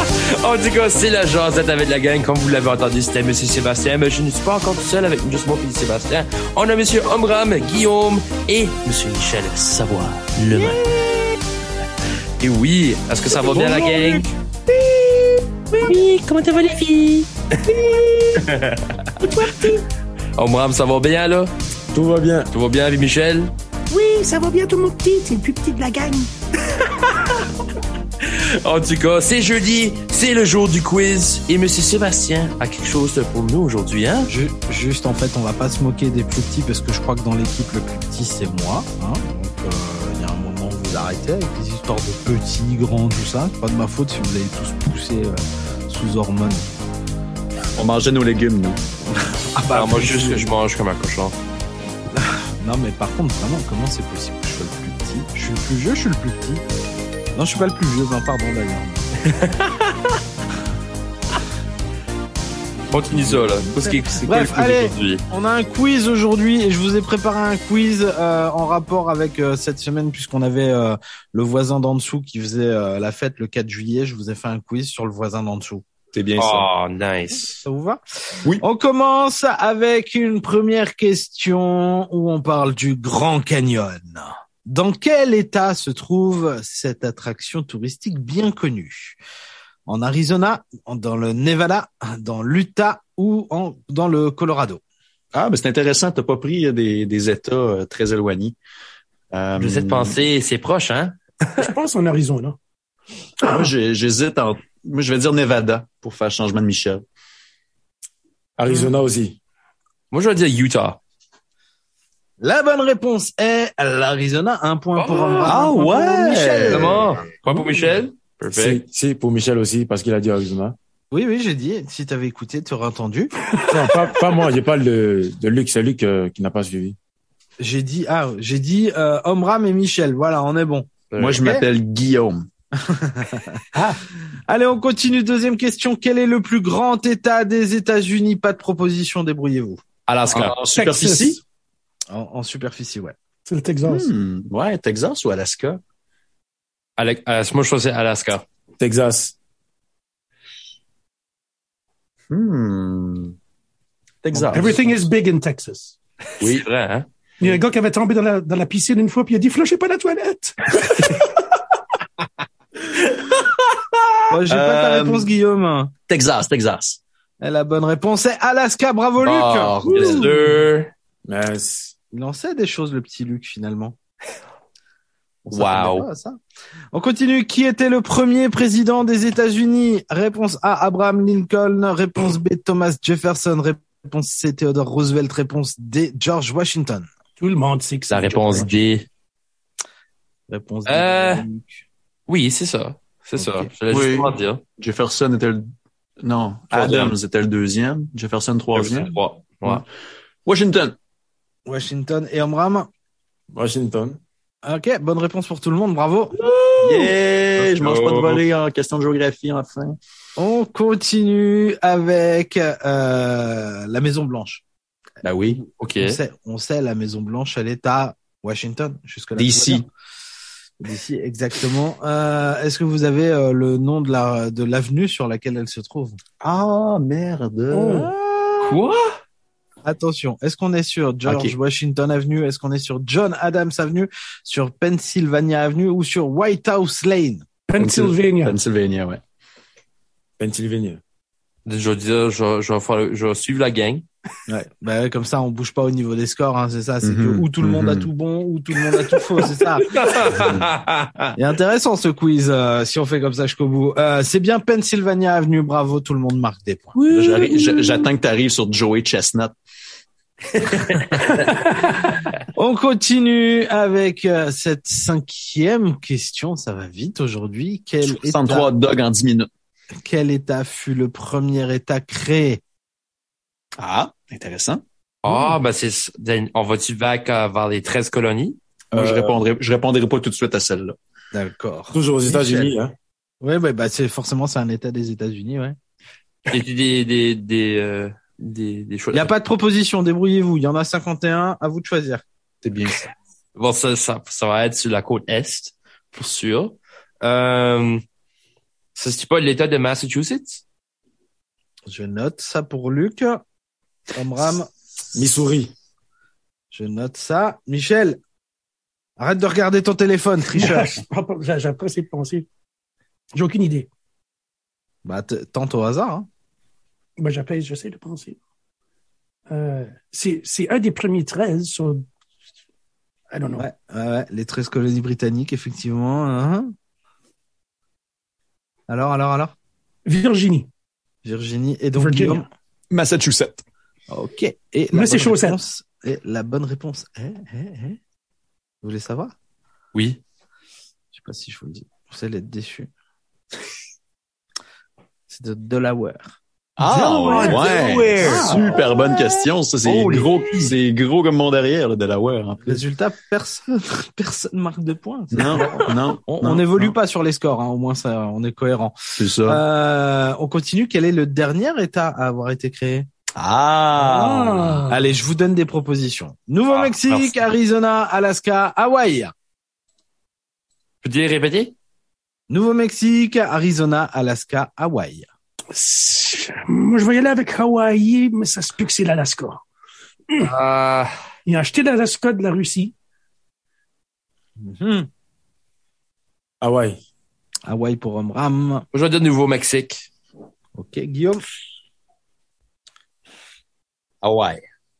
En tout cas, c'est le genre d'être avec la gang. Comme vous l'avez entendu, c'était M. Sébastien. Mais je ne suis pas encore tout seul avec juste mon fils Sébastien. On a M. Omram, Guillaume et M. Michel Savoie, le maire. Et oui, est-ce que ça va bien la Bonjour, gang? Luc. Oui, comment ça va les filles? Omram, ça va bien là? Tout va bien. Tout va bien avec Michel? Oui, ça va bien tout le monde petit, c'est le plus petit de la gang. En tout cas, c'est jeudi, c'est le jour du quiz. Et Monsieur Sébastien a quelque chose pour nous aujourd'hui, hein? Ju- juste en fait, on va pas se moquer des plus petits parce que je crois que dans l'équipe le plus petit c'est moi. hein. Donc euh, il y a un moment où vous arrêtez avec les histoires de petits, grands, tout ça. C'est pas de ma faute si vous avez tous poussé euh, sous hormones. On mangeait nos légumes, nous. Ah Alors, bah, moi, juste que je mange comme un cochon. Non mais par contre vraiment comment c'est possible que je sois le plus petit Je suis le plus vieux, je suis le plus petit. Non je suis pas le plus vieux, non pardon d'ailleurs. Continue ça, là. Qu'est-ce qui- C'est quoi le Bref, quiz allez. aujourd'hui? On a un quiz aujourd'hui et je vous ai préparé un quiz euh, en rapport avec euh, cette semaine puisqu'on avait euh, le voisin d'en dessous qui faisait euh, la fête le 4 juillet. Je vous ai fait un quiz sur le voisin d'en dessous. C'est bien ça. Oh, nice. Ça vous va Oui. On commence avec une première question où on parle du Grand Canyon. Dans quel état se trouve cette attraction touristique bien connue En Arizona, en- dans le Nevada, dans l'Utah ou en, dans le Colorado Ah, mais c'est intéressant. T'as pas pris euh, des, des États euh, très éloignés. Euh, Je sais de penser, c'est proche, hein? Je pense en Arizona. Moi, j'ai- j'hésite en. Moi, je vais dire Nevada pour faire changement de Michel. Arizona aussi. Moi, je vais dire Utah. La bonne réponse est l'Arizona. Un point pour Oh, Omar, un ah point pour ouais. Michel. C'est bon. Comment? Quoi pour Michel? C'est c'est pour Michel aussi, parce qu'il a dit Arizona. Oui, oui, j'ai dit. Si t'avais écouté, t'aurais entendu. Non, pas, pas moi, je parle de, de Luc, c'est Luc euh, qui n'a pas suivi. J'ai dit, ah, j'ai dit euh, Omram et Michel. Voilà, on est bon. Moi, je Ok. m'appelle Guillaume. Allez, on continue. Deuxième question. Quel est le plus grand État des États-Unis Pas de proposition, débrouillez-vous. Ah, Alaska. En Ah, superficie? En, en superficie, ouais. C'est le Texas. Hmm, Ouais, Texas ou Alaska? Alec- euh, moi, je choisis Alaska. Texas. Hmm. Texas. Ah Everything is big in Texas. Oui. C'est vrai, hein? Il y a un gars qui avait tombé dans la, dans la piscine une fois puis il a dit flushez pas la toilette. Ouais, Oh, J'ai pas ta Euh, réponse, Guillaume. Texas, Texas. Et la bonne réponse est Alaska. Bravo, Ah, Luc. yes, Ouh. Deux. Mais c'est- Il en sait des choses, le petit Luc, finalement. On Wow. s'attendait pas à ça. On continue. Qui était le premier président des États-Unis Réponse A, Abraham Lincoln. Réponse B, Thomas Jefferson. Réponse C, Theodore Roosevelt. Réponse D, George Washington. Tout le monde sait que La réponse D. Réponse Euh, D. Oui, c'est ça. C'est ça. Ok. Je l'ai Oui. justement dire. Jefferson était le... Non, Troisième. Adams était le deuxième. Jefferson, troisième. Trois. Ouais. Washington. Washington et Omram. Washington. Ok, bonne réponse pour tout le monde, bravo. Yeah! Je mange pas de Oh. volée en question de géographie, enfin. On continue avec euh, la Maison Blanche. Ah Ben oui. OK. On, sait, on sait, la Maison Blanche, elle est à Washington, jusque-là. DC. D'ici, exactement. Euh, Est-ce que vous avez euh, le nom de la de l'avenue sur laquelle elle se trouve Ah, merde. Quoi? Attention, est-ce qu'on est sur George Ok. Washington Avenue Est-ce qu'on est sur John Adams Avenue Sur Pennsylvania Avenue Ou sur White House Lane Pennsylvania. Pennsylvania, ouais. Pennsylvania. Je vais dire, je, je, vais faire- je vais suivre la gang. Ouais, bah ouais, comme ça on bouge pas au niveau des scores, hein, c'est ça. C'est Mhm, que ou tout le monde a mhm. tout bon, ou tout le monde a tout faux, c'est ça. Il est intéressant ce quiz euh, si on fait comme ça jusqu'au bout. Euh, c'est bien Pennsylvania Avenue, bravo, tout le monde marque des points. Là, j'arrive- j'a- J'attends que tu arrives sur Joey Chestnut. On continue avec euh, cette cinquième question, ça va vite aujourd'hui. Quel, 63 état, hot dogs en 10 minutes. quel état fut le premier état créé Ah, intéressant. Ah, ben c'est, on va-tu back euh, vers les 13 colonies? Moi, je Euh, répondrai, je répondrai pas tout de suite à celle-là. D'accord. Toujours aux États-Unis, hein. Ouais, ouais, bah c'est forcément c'est un état des États-Unis, ouais. Y a-tu des, des, des, euh, des, des choix? Il n'y a pas de proposition, débrouillez-vous. Il y en a 51, à vous de choisir. C'est bien ça. Bon, ça, ça, ça va être sur la côte Est, pour sûr. Euh, ça se dit pas l'État de Massachusetts? Je note ça pour Luc. Omram, Missouri. je note ça. Michel, arrête de regarder ton téléphone, tricheur. J'ai j'ai pas essayé de penser. J'ai aucune idée. bah, t- tente au hasard. hein. Ben, j'appelle, j'essaie de penser. Euh, c'est c'est un des premiers 13 sur. I don't know. Ouais, ouais, ouais, les 13 colonies britanniques, effectivement. hein. Alors, alors, alors Virginie. Virginie et donc Virginia. Guillaume. Massachusetts. Ok. Et la, Mais c'est bonne chaussettes. réponse, et la bonne réponse est, est- est- Vous voulez savoir Oui. Je sais pas si je vous le dis. Vous allez être déçus. C'est de Delaware. Ah, ouais. Ah. Delaware. Super bonne question. Ça, c'est Holy. gros, c'est gros comme mon derrière, le Delaware. hein. en plus. Résultat, personne personne marque de points. Non, non. On non, on n'évolue non. pas sur les scores, hein, au moins ça, on est cohérent. C'est ça. Euh, on continue. Quel est le dernier État à avoir été créé Ah. Allez, je vous donne des propositions. Nouveau-Mexique, Ah, merci. Arizona, Alaska, Hawaï. Peux-tu les répéter? Nouveau-Mexique, Arizona, Alaska, Hawaï. Moi, je vais y aller avec Hawaï, mais ça se peut que c'est l'Alaska. Ah, Ils ont acheté l'Alaska de la Russie. Mhm. Ah ouais. Hawaï pour Omram. je vais dire Nouveau-Mexique. Ok, Guillaume. Ah ouais.